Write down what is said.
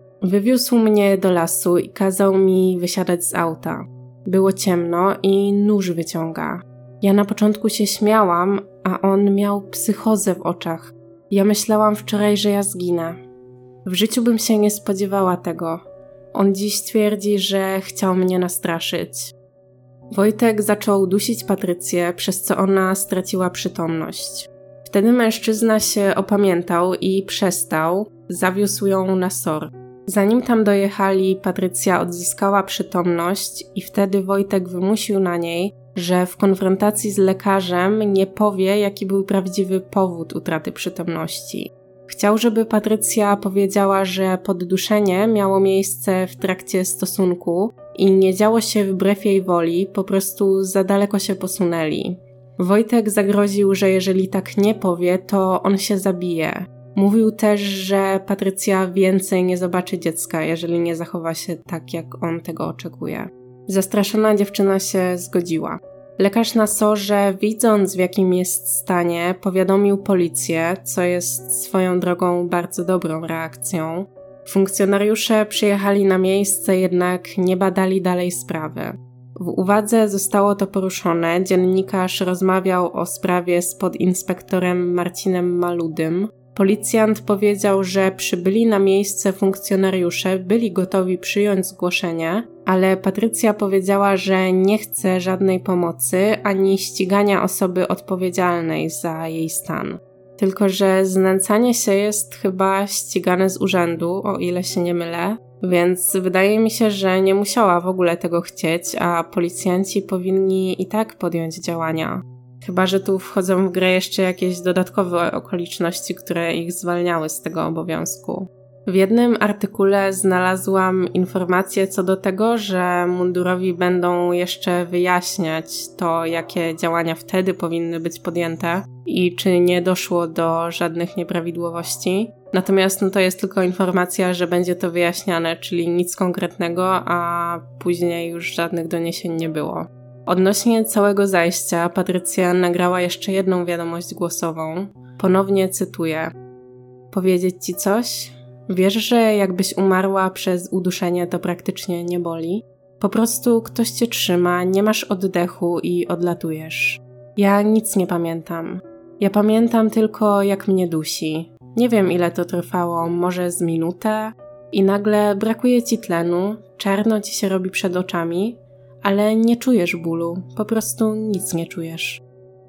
Wywiózł mnie do lasu i kazał mi wysiadać z auta. Było ciemno i nóż wyciąga. Ja na początku się śmiałam, a on miał psychozę w oczach. Ja myślałam wczoraj, że ja zginę. W życiu bym się nie spodziewała tego. On dziś twierdzi, że chciał mnie nastraszyć. Wojtek zaczął dusić Patrycję, przez co ona straciła przytomność. Wtedy mężczyzna się opamiętał i przestał, zawiózł ją na SOR. Zanim tam dojechali, Patrycja odzyskała przytomność i wtedy Wojtek wymusił na niej, że w konfrontacji z lekarzem nie powie, jaki był prawdziwy powód utraty przytomności. Chciał, żeby Patrycja powiedziała, że podduszenie miało miejsce w trakcie stosunku i nie działo się wbrew jej woli, po prostu za daleko się posunęli. Wojtek zagroził, że jeżeli tak nie powie, to on się zabije. Mówił też, że Patrycja więcej nie zobaczy dziecka, jeżeli nie zachowa się tak, jak on tego oczekuje. Zastraszona dziewczyna się zgodziła. Lekarz na sorze, widząc w jakim jest stanie, powiadomił policję, co jest swoją drogą bardzo dobrą reakcją. Funkcjonariusze przyjechali na miejsce, jednak nie badali dalej sprawy. W uwadze zostało to poruszone. Dziennikarz rozmawiał o sprawie z podinspektorem Marcinem Maludym. Policjant powiedział, że przybyli na miejsce funkcjonariusze, byli gotowi przyjąć zgłoszenie, ale Patrycja powiedziała, że nie chce żadnej pomocy ani ścigania osoby odpowiedzialnej za jej stan. Tylko, że znęcanie się jest chyba ścigane z urzędu, o ile się nie mylę, więc wydaje mi się, że nie musiała w ogóle tego chcieć, a policjanci powinni i tak podjąć działania. Chyba, że tu wchodzą w grę jeszcze jakieś dodatkowe okoliczności, które ich zwalniały z tego obowiązku. W jednym artykule znalazłam informację co do tego, że mundurowi będą jeszcze wyjaśniać to, jakie działania wtedy powinny być podjęte i czy nie doszło do żadnych nieprawidłowości. Natomiast no, to jest tylko informacja, że będzie to wyjaśniane, czyli nic konkretnego, a później już żadnych doniesień nie było. Odnośnie całego zajścia, Patrycja nagrała jeszcze jedną wiadomość głosową. Ponownie cytuję: Powiedzieć ci coś? Wiesz, że jakbyś umarła przez uduszenie, to praktycznie nie boli. Po prostu ktoś cię trzyma, nie masz oddechu i odlatujesz. Ja nic nie pamiętam. Ja pamiętam tylko, jak mnie dusi. Nie wiem, ile to trwało, może z minutę, i nagle brakuje ci tlenu, czarno ci się robi przed oczami, ale nie czujesz bólu, po prostu nic nie czujesz.